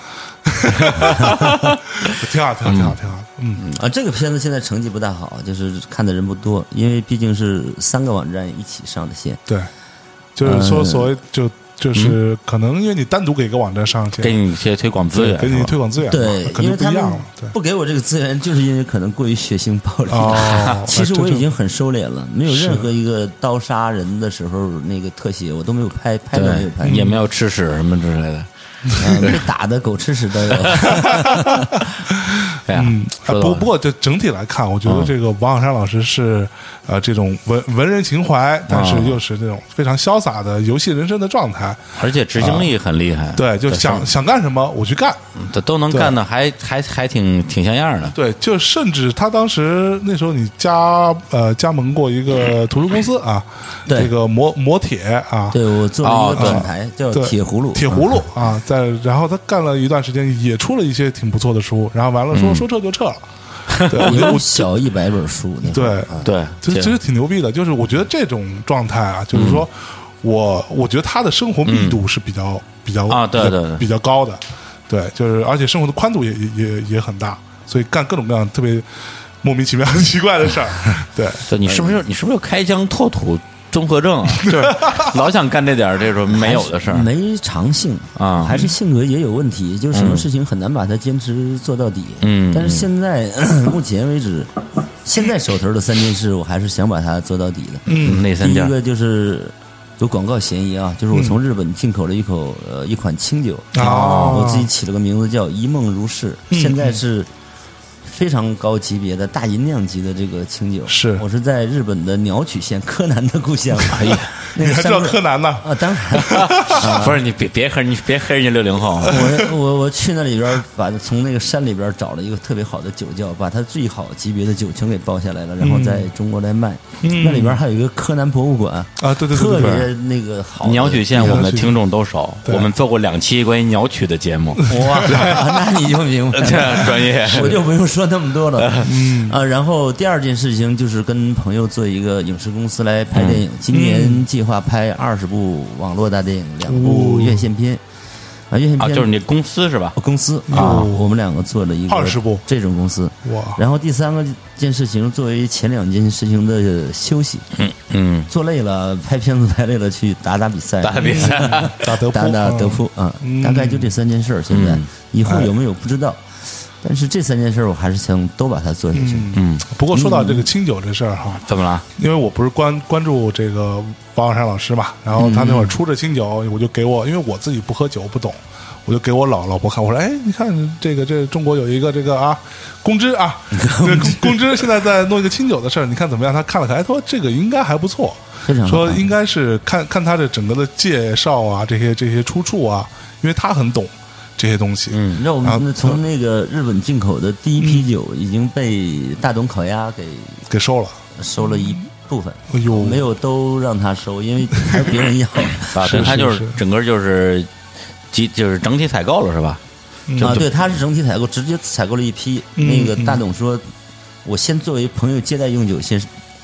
挺好，挺好，挺好，挺好，嗯，啊，这个片子现在成绩不大好，就是看的人不多，因为毕竟是三个网站一起上的线。对，就是说所谓就就是可能因为你单独给一个网站上去，给你一些推广资对源，给是你吧推广资源嘛，对，肯定因为不他一们样了，对，不给我这个资源，就是因为可能过于血腥暴力。 哦其实哎这我就已经很收敛了，没有是任何一个刀杀人的时候那个特写我都没有拍，拍都没有拍对，，也没有吃屎什么之类的，嗯被打的狗吃屎 都有。哎呀，嗯，哎说到不不过就整体来看，我觉嗯得这个王小山老师是呃这种文文人情怀，但是嗯又是这种非常潇洒的游戏人生的状态。而且执行力很厉害，啊对，就这想想干什么我去干。这都能干的，还还还挺挺像样的。对，就甚至他当时那时候你加呃加盟过一个图书公司啊，对这个磨磨铁啊，对我做了一哦个品牌叫对铁葫芦，铁葫芦啊，在然后他干了一段时间，也出了一些挺不错的书，然后完了说说撤就撤了。对， 我觉得嗯有我小一百本书那会对儿啊，嗯对，其实这其实挺牛逼的，就是我觉得这种状态啊，就是说我我觉得他的生活密度是比较、比较啊对比较对对比较高的，对，就是而且生活的宽度也也也也很大，所以干各种各样特别莫名其妙、 奇怪的事儿，对。对你是不是你是不是有开疆拓土综合症啊？ 就是老想干这点儿这种没有的事儿。哎没长性啊还是性格也有问题，就是什么事情很难把它坚持做到底。嗯但是现在 目前为止，现在手头的三件事，我还是想把它做到底的。嗯，那第三一件嗯个就是有广告嫌疑啊，就是我从日本进口了一口呃一款清酒，哦我自己起了个名字叫一梦如是，嗯现在是。非常高级别的大吟酿级的这个清酒，是我是在日本的鸟取县柯南的故乡，哎呀， 那你个还知山道不是柯南呢？啊，当然，嗯不是你别别黑你别黑人家六零后，啊我我我去那里边儿把从那个山里边儿找了一个特别好的酒窖，把它最好级别的酒全给包下来了，然嗯后在中国来卖。那里边儿还有一个柯南博物馆啊对对对特对对别那个好嗯的。鸟取县我们的听众都熟，对嗯我们做过两期关于鸟取的节目，哇， 那你就明白这了。专业。我就不用说那么多了，嗯啊，然后第二件事情就是跟朋友做一个影视公司来拍电影，嗯今年计划拍二十部网络大电影，两部院线片，啊，院线哦啊，片就是你公司是吧？公司啊我们两个做了一个20部嗯这种公司。哇然后第三个件事情，作为前两件事情的休 息，嗯，做累了拍片子拍累了去打打比赛，打比赛，打德扑，打打嗯德扑啊嗯，大概就这三件事儿。现在以后有没有不知道，但是这三件事儿我还是想都把它做下去。嗯，不过说到这个清酒这事儿哈，怎么了？因为我不是关关注这个王小山老师嘛，然后他那会儿出着清酒，我就给我，因为我自己不喝酒不懂，我就给我老老婆看，我说，哎，你看这个这中国有一个这个啊，公知 啊，这个公公知现在在弄一个清酒的事儿，你看怎么样？他看了看，哎，说这个应该还不错，非常好说应该是看看他的整个的介绍啊，这些这些出处啊，因为他很懂这些东西，你知道我啊们从嗯那个日本进口的第一批酒已经被大董烤鸭给给收了，收了一部分，哎呦，没有都让他收，因为还有别人要。啊，是对，他是就是是整个就是集就是整体采购了是吧？啊，对，他是整体采购，直接采购了一批。嗯那个大董说，我先作为朋友接待用酒，先